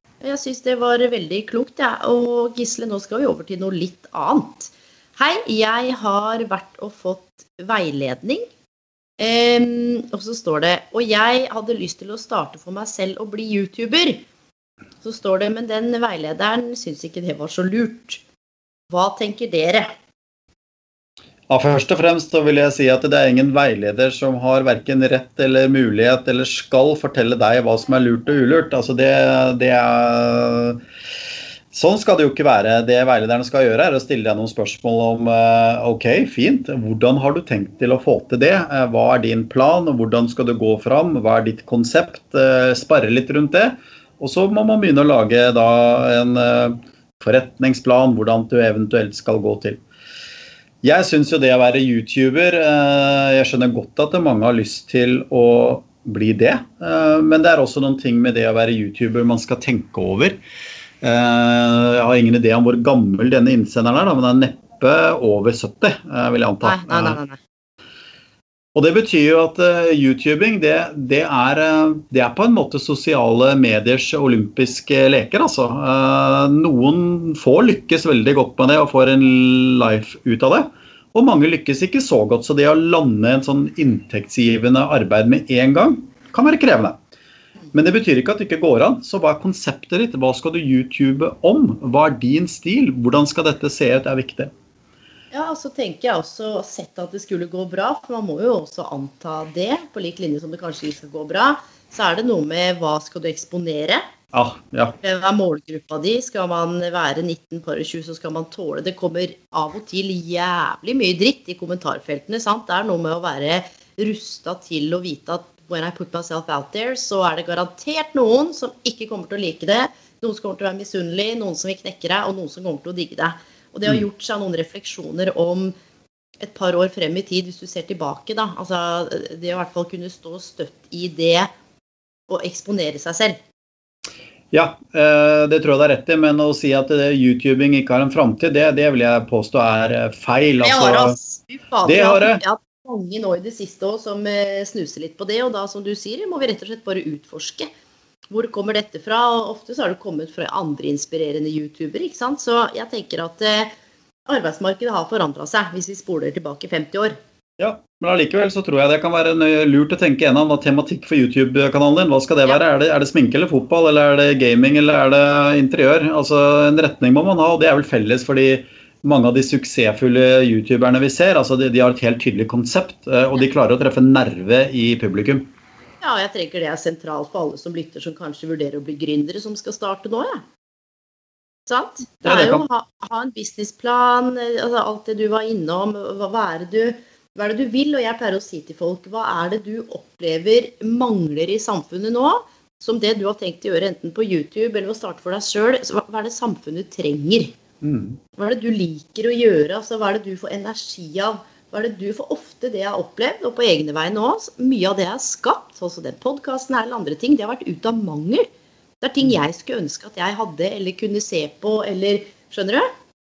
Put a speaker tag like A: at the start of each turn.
A: Jeg syns det var veldig klokt, jeg. Ja. Og Gisle, nå skal vi over til noe litt annet. Hei, jeg har vært og fått veiledning. Um, og så står det Og jeg hadde lyst til å starte for meg selv og bli YouTuber. Så står det Men den veilederen syns ikke det var så lurt. Hva tenker dere?
B: Ja, først og fremst så vil jeg si at det er ingen veileder som har verken rett eller mulighet eller skal fortelle deg hva som er lurt og ulurt. Altså det, det er Sånn skal det jo ikke være. Det veilederen skal gjøre, er å stille deg noen spørsmål om eh, OK, fint, hvordan har du tenkt til å få til det? Eh, hva er din plan, hvordan skal du gå fram? Hva er ditt konsept? Eh, sparre litt rundt det. Og så må man begynne å lage da en forretningsplan, hvordan du eventuelt skal gå til. Jeg syns jo det å være YouTuber Jeg skjønner godt at mange har lyst til å bli det, men det er også noen ting med det å være YouTuber man skal tenke over. Eh, jeg har ingen idé om hvor gammel denne innsenderen er, men det er neppe over 70, eh, vil jeg anta.
A: Nei, nei, nei.
B: Og Det betyr jo at uh, YouTubing det, det, er, uh, det, er, på en måte sosiale mediers olympiske leker. altså. Uh, noen få lykkes veldig godt med det og får en life ut av det. Og mange lykkes ikke så godt. Så det å lande en sånn inntektsgivende arbeid med en gang kan være krevende. Men det betyr ikke at det ikke går an. Så hva er konseptet ditt? Hva skal du YouTube om? Hva er din stil? Hvordan skal dette se ut, er viktig.
A: Ja, så tenker jeg også sett at det skulle gå bra, for man må jo også anta det, på lik linje som det kanskje ikke skal gå bra. Så er det noe med hva skal du eksponere?
B: Ja, ja.
A: Hva er målgruppa di? Skal man være 19 par 20, så skal man tåle Det kommer av og til jævlig mye dritt i kommentarfeltene. sant? Det er noe med å være rusta til å vite at when I put myself out there, så er det garantert noen som ikke kommer til å like det. Noen som kommer til å være misunnelig, noen som vil knekke deg, og noen som kommer til å digge deg. Og det har mm. gjort seg noen refleksjoner om et par år frem i tid, hvis du ser tilbake, da. Altså det å i hvert fall kunne stå støtt i det og eksponere seg selv.
B: Ja, eh, det tror jeg det er rett i, men å si at YouTubing ikke har en framtid, det, det, vil jeg påstå er eh, feil.
A: Altså, det har altså.
B: det. Har det
A: mange nå i det siste også, som eh, snuser litt på det. Og da, som du sier, må vi rett og slett bare utforske. Hvor kommer dette fra? Og ofte så har det kommet fra andre inspirerende youtubere. ikke sant? Så jeg tenker at eh, arbeidsmarkedet har forandra seg, hvis vi spoler tilbake 50 år.
B: Ja, men allikevel så tror jeg det kan være lurt å tenke gjennom hva tematikk for YouTube-kanalen din. Hva skal det være? Er det, er det, sminke eller fotball, eller er det gaming, eller er det interiør? Altså En retning må man ha, og det er vel felles for de mange av de suksessfulle youtuberne vi ser, altså de, de, har et helt tydelig konsept, eh, og de klarer å treffe nerve i publikum.
A: Ja, jeg tenker det er sentralt for alle som lytter, som kanskje vurderer å bli gründere som skal starte nå, ja. Sant? Det er jo å ha, ha, en businessplan, eh, altså alt det du var innom. Hva, hva, er du, hva, er det du, vil? Og jeg pleier å si til folk, hva er det du opplever mangler i samfunnet nå? Som det du har tenkt å gjøre enten på YouTube eller å starte for deg sjøl. Hva er det samfunnet trenger? Mm. Hva er det du liker å gjøre? Altså, hva er det du får energi av? Hva er det du For ofte det jeg har opplevd, og på egne vegne òg, mye av det jeg har skapt, altså den podkasten eller andre ting, det har vært ut av mangel. Det er ting jeg skulle ønske at jeg hadde eller kunne se på eller Skjønner du?